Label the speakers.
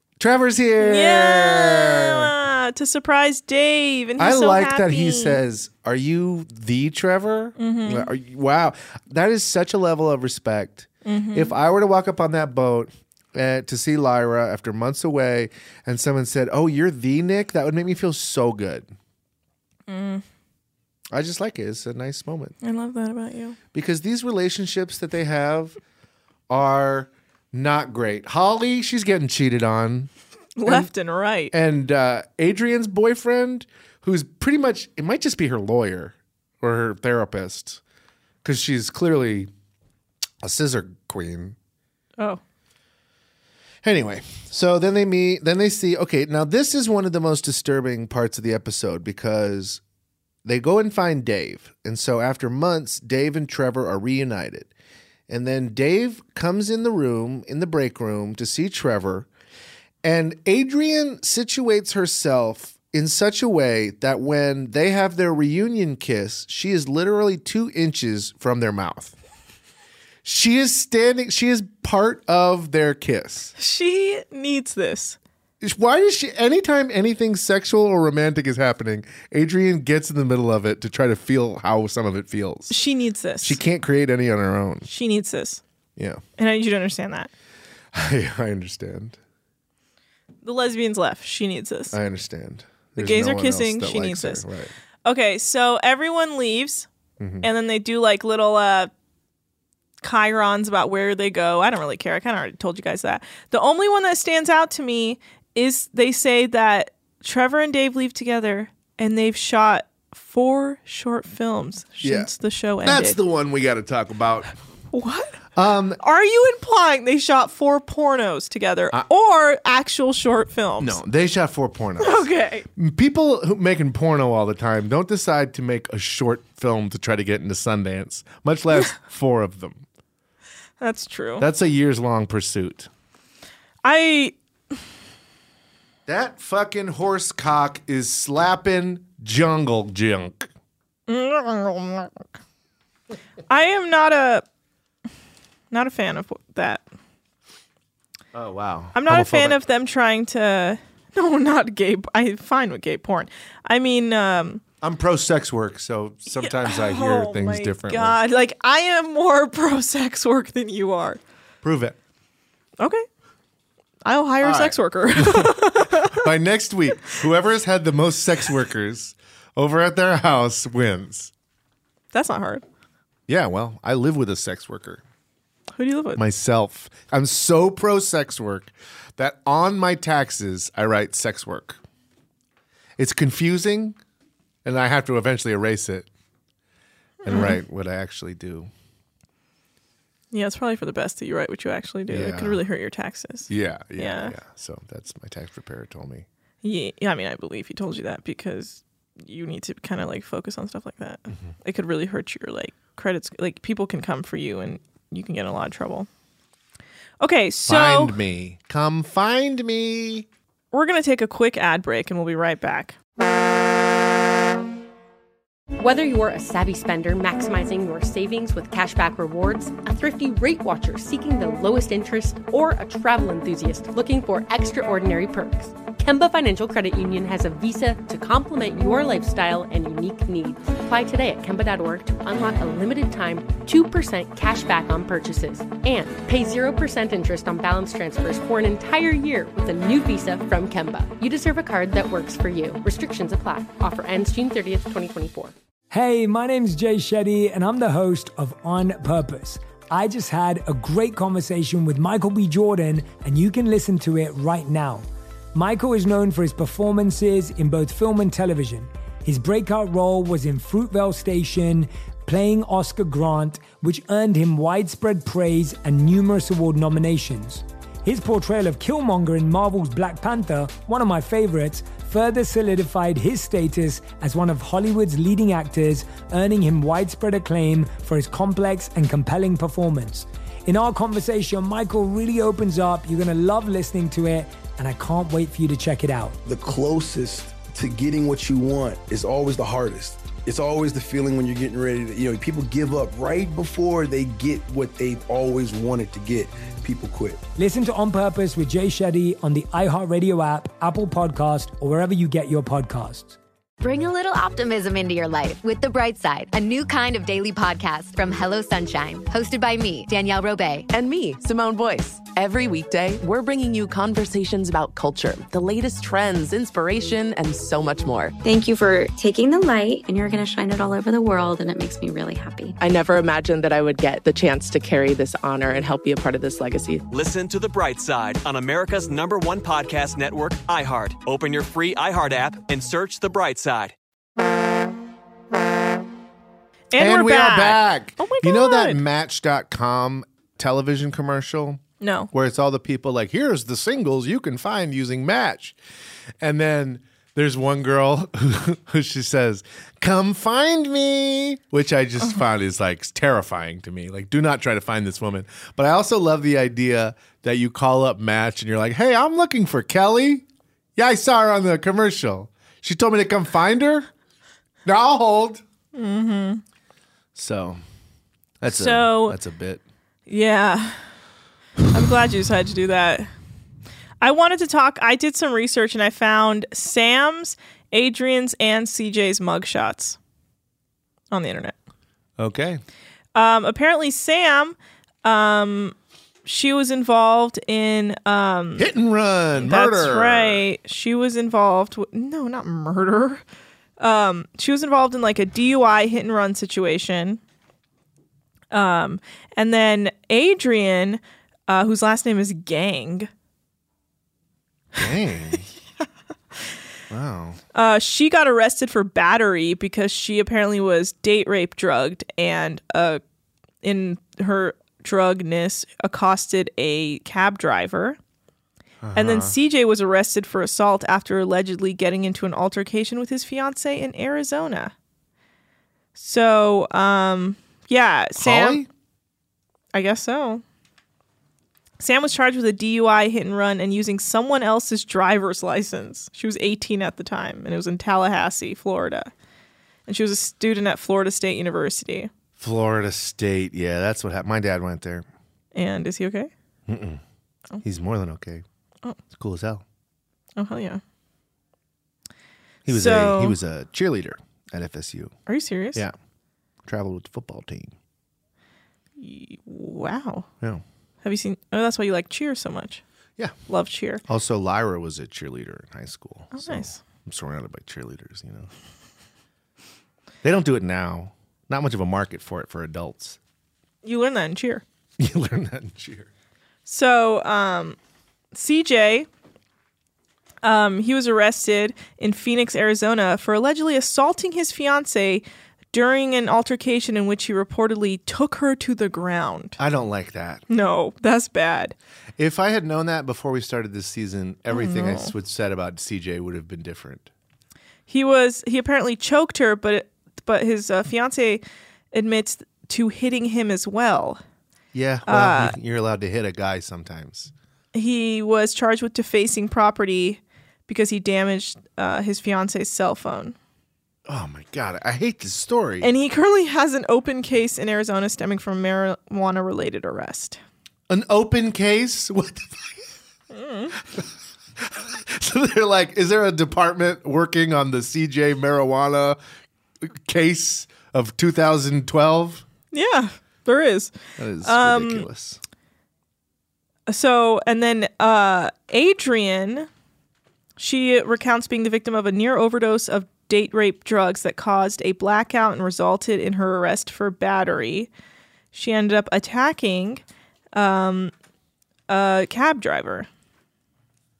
Speaker 1: Trevor's here.
Speaker 2: Yeah, to surprise Dave, and he's
Speaker 1: I
Speaker 2: so
Speaker 1: like that he
Speaker 2: happy.
Speaker 1: says, "Are you the Trevor?"
Speaker 2: Mhm.
Speaker 1: Are you- wow, that is such a level of respect.
Speaker 2: Mhm.
Speaker 1: If I were to walk up on that boat uh, to see Lyra after months away, and someone said, "Oh, you're the Nick," that would make me feel so good.
Speaker 2: Mm,
Speaker 1: I just like it. It's a nice moment
Speaker 2: I love that about you.
Speaker 1: because these relationships that they have are not great. Holly, she's getting cheated on.
Speaker 2: Left and right.
Speaker 1: and uh, Adrian's boyfriend, who's pretty much it might just be her lawyer or her therapist, because she's clearly a scissor queen.
Speaker 2: Oh.
Speaker 1: Anyway, so then they meet, then they see. Okay, now this is one of the most disturbing parts of the episode because they go and find Dave, and so after months, Dave and Trevor are reunited, and then Dave comes in the room in the break room to see Trevor. And Adrian situates herself in such a way that when they have their reunion kiss, she is literally two inches from their mouth. She is standing, she is part of their kiss.
Speaker 2: She needs this.
Speaker 1: Why does she, anytime anything sexual or romantic is happening, Adrian gets in the middle of it to try to feel how some of it feels?
Speaker 2: She needs this.
Speaker 1: She can't create any on her own.
Speaker 2: She needs this.
Speaker 1: Yeah,
Speaker 2: And I need you to understand that.
Speaker 1: I, I understand.
Speaker 2: The lesbians left. She needs this.
Speaker 1: I understand.
Speaker 2: The
Speaker 1: There's
Speaker 2: gays
Speaker 1: no
Speaker 2: are
Speaker 1: one else
Speaker 2: kissing.
Speaker 1: that
Speaker 2: She
Speaker 1: likes
Speaker 2: needs
Speaker 1: her,
Speaker 2: this.
Speaker 1: Right.
Speaker 2: Okay, so everyone leaves,
Speaker 1: Mhm.
Speaker 2: and then they do like little uh chirons about where they go. I don't really care. I kind of already told you guys that. The only one that stands out to me is they say that Trevor and Dave leave together, and they've shot four short films
Speaker 1: Yeah.
Speaker 2: since the show ended.
Speaker 1: That's the one we got to talk about.
Speaker 2: what?
Speaker 1: Um,
Speaker 2: Are you implying they shot four pornos together or actual short films?
Speaker 1: no, they shot four pornos.
Speaker 2: Okay.
Speaker 1: People who making porno all the time don't decide to make a short film to try to get into Sundance, much less four of them.
Speaker 2: That's true.
Speaker 1: That's a years long pursuit.
Speaker 2: I
Speaker 1: That fucking horse cock is slapping jungle junk.
Speaker 2: I am not a not a fan of that.
Speaker 1: Oh wow.
Speaker 2: I'm not a fan
Speaker 1: Homophobic.
Speaker 2: of them trying to no, not gay. I'm fine with gay porn. I mean, um,
Speaker 1: I'm pro sex work, so sometimes I hear
Speaker 2: oh
Speaker 1: things
Speaker 2: my
Speaker 1: differently.
Speaker 2: God, like I am more pro sex work than you are.
Speaker 1: Prove it.
Speaker 2: Okay, I'll hire
Speaker 1: All
Speaker 2: a
Speaker 1: right.
Speaker 2: sex worker.
Speaker 1: By next week, whoever has had the most sex workers over at their house wins.
Speaker 2: That's not hard.
Speaker 1: Yeah, well, I live with a sex worker
Speaker 2: Who do you live with?
Speaker 1: myself. I'm so pro sex work that on my taxes, I write sex work. It's confusing, and I have to eventually erase it
Speaker 2: Mm-hmm.
Speaker 1: and write what I actually do.
Speaker 2: yeah, it's probably for the best that you write what you actually do. It
Speaker 1: Yeah.
Speaker 2: could really hurt your taxes.
Speaker 1: Yeah, yeah, yeah.
Speaker 2: Yeah.
Speaker 1: So that's my tax preparer told me.
Speaker 2: Yeah, yeah, I mean, I believe he told you that because you need to kind of like focus on stuff like that.
Speaker 1: Mm-hmm.
Speaker 2: It could really hurt your like credits. Like people can come for you, and you can get in a lot of trouble. Okay, so
Speaker 1: Find me. Come find me.
Speaker 2: We're gonna take a quick ad break, and we'll be right back.
Speaker 3: Whether you're a savvy spender maximizing your savings with cashback rewards, a thrifty rate watcher seeking the lowest interest, or a travel enthusiast looking for extraordinary perks, Kemba Financial Credit Union has a visa to complement your lifestyle and unique needs. Apply today at Kemba.org to unlock a limited time 2% cash back on purchases and pay 0% interest on balance transfers for an entire year with a new visa from Kemba. You deserve a card that works for you. Restrictions apply. Offer ends June 30th, 2024.
Speaker 4: Hey, my name's Jay Shetty, and I'm the host of On Purpose. I just had a great conversation with Michael B. Jordan, and you can listen to it right now. Michael is known for his performances in both film and television. His breakout role was in Fruitvale Station, playing Oscar Grant, which earned him widespread praise and numerous award nominations. His portrayal of Killmonger in Marvel's Black Panther, one of my favorites, further solidified his status as one of Hollywood's leading actors, earning him widespread acclaim for his complex and compelling performance. In our conversation, Michael really opens up. You're going to love listening to it, and I can't wait for you to check it out.
Speaker 5: the closest to getting what you want is always the hardest. It's always the feeling when you're getting ready to, you know, people give up right before they get what they've always wanted to get. People quit.
Speaker 4: Listen to On Purpose with Jay Shetty on the iHeartRadio app, Apple Podcast, or wherever you get your podcasts.
Speaker 6: Bring a little optimism into your life with The Bright Side, a new kind of daily podcast from Hello Sunshine, hosted by me, Danielle Robay.
Speaker 7: And me, Simone Boyce. Every weekday, we're bringing you conversations about culture, the latest trends, inspiration, and so much more.
Speaker 8: Thank you for taking the light, and you're going to shine it all over the world, and it makes me really happy.
Speaker 7: I never imagined that I would get the chance to carry this honor and help be a part of this legacy.
Speaker 9: Listen to the bright side on America's number one podcast network, iHeart. Open your free iHeart app and search the bright side.
Speaker 2: And, we're
Speaker 1: we
Speaker 2: back.
Speaker 1: are back.
Speaker 2: Oh my
Speaker 1: You know that
Speaker 2: God.
Speaker 1: Match.com television commercial?
Speaker 2: No.
Speaker 1: Where it's all the people like, here's the singles you can find using Match. And then there's one girl who, who she says, come find me, which I
Speaker 2: Uh-huh.
Speaker 1: just found is like terrifying to me. Like, do not try to find this woman. But I also love the idea that you call up Match and you're like, hey, I'm looking for Kelly. Yeah, I saw her on the commercial. She told me to come find her. Now I'll hold.
Speaker 2: Mm-hmm.
Speaker 1: So that's
Speaker 2: So-
Speaker 1: a, that's a bit.
Speaker 2: Yeah. I'm glad you decided to do that. I wanted to talk. I did some research and I found Sam's, Adrian's, and CJ's mugshots on the internet.
Speaker 1: Okay.
Speaker 2: Um, apparently, Sam, um, she was involved in um,
Speaker 1: hit and run
Speaker 2: That's
Speaker 1: murder.
Speaker 2: right. She was involved. With, no, not murder. Um, she was involved in like a DUI hit and run situation. Um, and then Adrian, uh, whose last name is Gang,
Speaker 1: Dang. wow.
Speaker 2: uh, she got arrested for battery because she apparently was date rape drugged and uh, in her drugness accosted a cab driver. And then CJ was arrested for assault after allegedly getting into an altercation with his fiance in Arizona. So, um, yeah, Sam.
Speaker 1: Holly?
Speaker 2: I guess so. Sam was charged with a DUI hit and run and using someone else's driver's license. She was 18 at the time, and it was in Tallahassee, Florida. And she was a student at Florida State University.
Speaker 1: Florida State. Yeah, that's what happened. My dad went there.
Speaker 2: And is he okay?
Speaker 1: Mm-mm.
Speaker 2: Oh.
Speaker 1: He's more than okay.
Speaker 2: Oh.
Speaker 1: It's cool as hell.
Speaker 2: Oh, hell yeah.
Speaker 1: He was
Speaker 2: So-
Speaker 1: a he was a cheerleader at FSU.
Speaker 2: Are you serious?
Speaker 1: Yeah, traveled with the football team.
Speaker 2: Wow.
Speaker 1: Yeah.
Speaker 2: Have you seen? Oh, that's why you like cheer so much.
Speaker 1: Yeah.
Speaker 2: Love cheer.
Speaker 1: Also, Lyra was a cheerleader in high school.
Speaker 2: Oh, nice.
Speaker 1: I'm surrounded by cheerleaders. You know, they don't do it now. Not much of a market for it for adults.
Speaker 2: You learn that in cheer.
Speaker 1: You learn that in cheer.
Speaker 2: So, um, CJ, um, he was arrested in Phoenix, Arizona, for allegedly assaulting his fiance during an altercation in which he reportedly took her to the ground.
Speaker 1: I don't like that.
Speaker 2: No, that's bad.
Speaker 1: If I had known that before we started this season, everything I
Speaker 2: no.
Speaker 1: would said about CJ would have been different.
Speaker 2: He was he apparently choked her, but but his uh, fiance admits to hitting him as well.
Speaker 1: Yeah, well,
Speaker 2: Uh,
Speaker 1: you- you're allowed to hit a guy sometimes.
Speaker 2: he was charged with defacing property because he damaged uh, his fiance's cell phone.
Speaker 1: Oh my god, I hate this story.
Speaker 2: And he currently has an open case in Arizona stemming from marijuana related arrest.
Speaker 1: An open case? What the
Speaker 2: Mm.
Speaker 1: so they're like, is there a department working on the CJ marijuana case of 2012?
Speaker 2: Yeah, there is.
Speaker 1: That is
Speaker 2: Um,
Speaker 1: ridiculous.
Speaker 2: So, and then uh, Adrian, she recounts being the victim of a near overdose of date rape drugs that caused a blackout and resulted in her arrest for battery. She ended up attacking um, a cab driver.